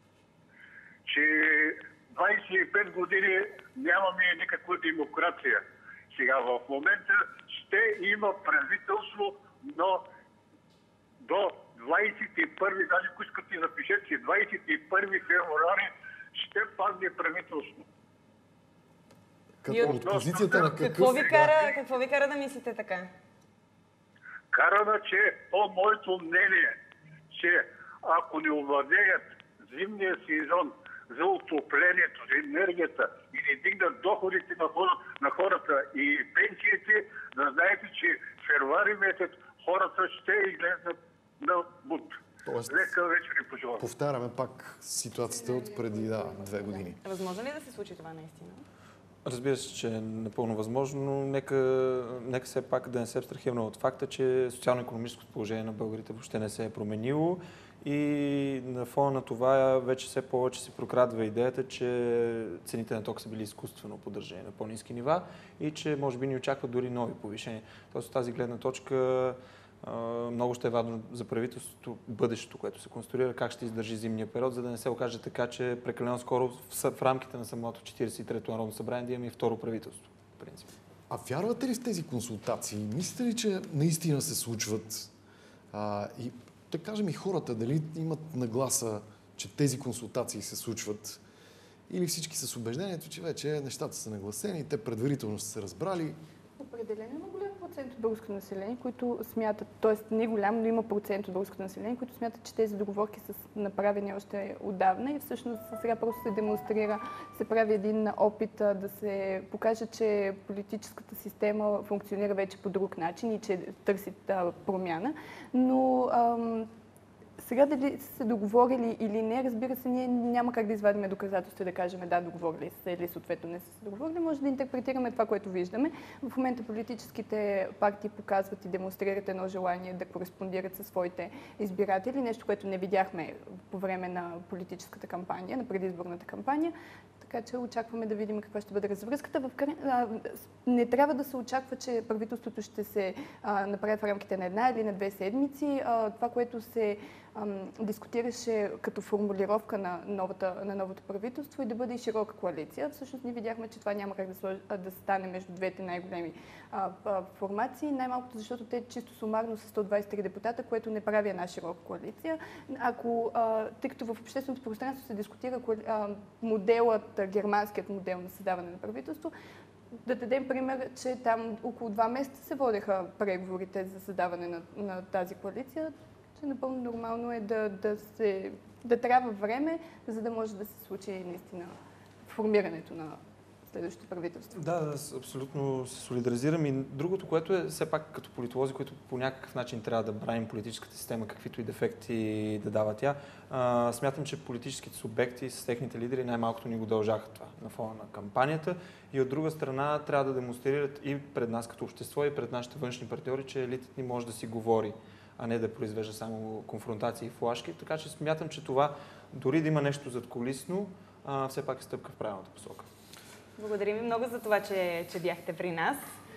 че 25 години нямаме никаква демокрация. Сега в момента ще има правителство, но до 21, даже ако искате запишете, че 21 февруари ще падне правителство. Като от позицията на какъв... Какво ви, кара, какво ви кара да мислите така? Карана, че по моето мнение, че ако не овладеят зимния сезон за отоплението, за енергията и не дигнат доходите на, хора, на хората и пенсиите, да знаете, че февруари месец хората ще излезнат на бунт. Тоест- Лека вечер ви пожелавам. Повтаряме пак ситуацията от преди да, две години. Възможно ли е да се случи това наистина? Разбира се, че е напълно възможно, но нека, нека все пак да не се абстрахираме от факта, че социално-економическото положение на българите въобще не се е променило и на фона на това вече все повече се прокрадва идеята, че цените на ток са били изкуствено поддържани на по-низки нива и че може би ни очакват дори нови повишения. Тоест от тази гледна точка много ще е важно за правителството бъдещето, което се конструира, как ще издържи зимния период, за да не се окаже така, че прекалено скоро в рамките на самото 43-то Народно събрание да имаме и второ правителство. В принцип. А вярвате ли в тези консултации? Мислите ли, че наистина се случват? А, и да кажем и хората, дали имат нагласа, че тези консултации се случват? Или всички с убеждението, че вече нещата са нагласени, те предварително са се разбрали. Определено има голям процент от българското население, които смятат, т.е. не голям, но има процент от българското население, които смятат, че тези договорки са направени още отдавна и всъщност сега просто се демонстрира, се прави един опит да се покаже, че политическата система функционира вече по друг начин и че търси а, промяна. Но ам, сега дали са се договорили или не, разбира се, ние няма как да извадим доказателства и да кажем да, договорили са или съответно не са се договорили. Може да интерпретираме това, което виждаме. В момента политическите партии показват и демонстрират едно желание да кореспондират със своите избиратели, нещо, което не видяхме по време на политическата кампания, на предизборната кампания. Така че очакваме да видим каква ще бъде развръзката. В не трябва да се очаква, че правителството ще се направи в рамките на една или на две седмици. Това, което се дискутираше като формулировка на, новата, на новото правителство и да бъде и широка коалиция. Всъщност ние видяхме, че това няма как да, слож... да стане между двете най-големи а, а, формации, най-малкото защото те чисто сумарно са 123 депутата, което не прави една широка коалиция. Ако, а, тъй като в общественото пространство се дискутира а, моделът, германският модел на създаване на правителство, да дадем пример, че там около два месеца се водеха преговорите за създаване на, на тази коалиция, че напълно нормално е да, да, се, да трябва време, за да може да се случи наистина формирането на следващото правителство. Да, абсолютно се солидаризирам. И другото, което е все пак като политолози, които по някакъв начин трябва да браним политическата система, каквито и дефекти да дава тя, а, смятам, че политическите субекти с техните лидери най-малкото ни го дължаха това на фона на кампанията. И от друга страна трябва да демонстрират и пред нас като общество, и пред нашите външни партньори, че елитът ни може да си говори а не да произвежда само конфронтации и флашки. Така че смятам, че това, дори да има нещо задколисно, а, все пак е стъпка в правилната посока. Благодарим ви много за това, че, че бяхте при нас.